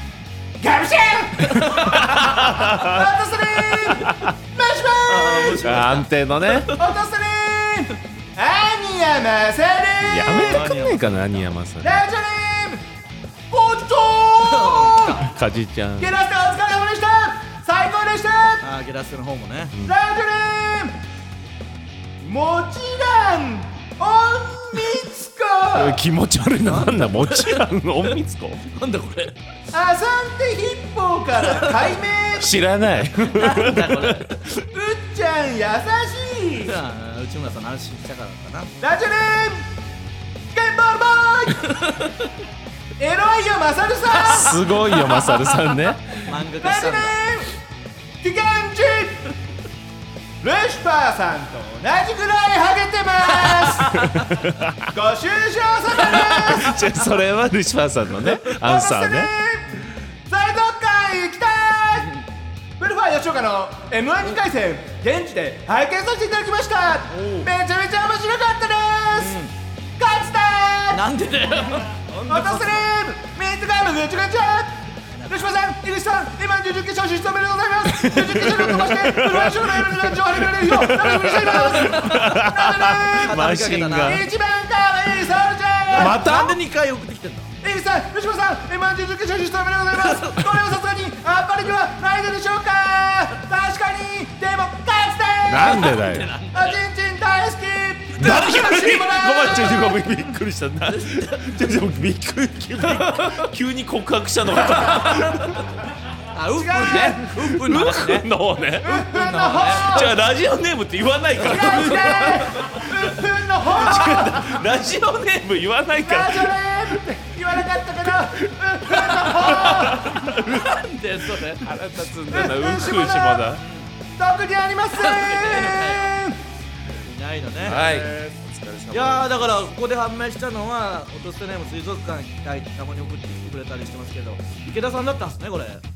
ガブシェン私ねマシュマー安定のねや落とすね兄やまさるめてくんねえかな兄山さんラジオネームおっとかじちゃんゲラステお疲れ様でした最高でしたあーゲラステの方もねラジオネームもちろんおんみつこ気持ち悪いななんだもちろん隠密子なんだこれアサンテヒッポーから解明知らないうっちゃん優しいじゃあ内村さんの話したからかなラジオネームゲンボールボーイエロいよまさるさんすごいよマサルさんね漫画ラ化したんジオだネーム期間中ルシファーさんと同じくらいハゲてます ご愁傷様ですじゃあそれはルシファーさんのねアンサーねそれどっか行きたいブルファー吉岡の m 1 2回戦現地で拝見させていただきましためちゃめちゃ面白かったです、勝つたなんでだよ落とすねー水がむぐちゅぐちゅルシファーさん、井口さん、今準々決勝進出おめでとうございます準々決勝に飛ばして、フルワンショーの夜のラジオを始められるよう楽しみにしていますラマシン畳みかがジオネーム一番かわいいソルジャまたなんで2回送ってきてんのー井口さん、ルシファーさん、今準々決勝進出おめでとうございますこれはさすがに、あっぱれではないのでしょうか確かに、でも、勝つでなんでだよおちんちん大好っきてなるごめんびっくりしたなちょちょびっくり急に急に告白したのかあうっぷんねうっぷんの話ねの方ねじゃあラジオネームって言わないから分の方ラジオネーム言わないから言わなかったけどなんでそれ腹立つんだうんくうしまだ特にありませんいないのね、 はいいやーだからここで判明したのは落とせないも水族館行きたいってたまに送ってきてくれたりしてますけど池田さんだったんですねこれ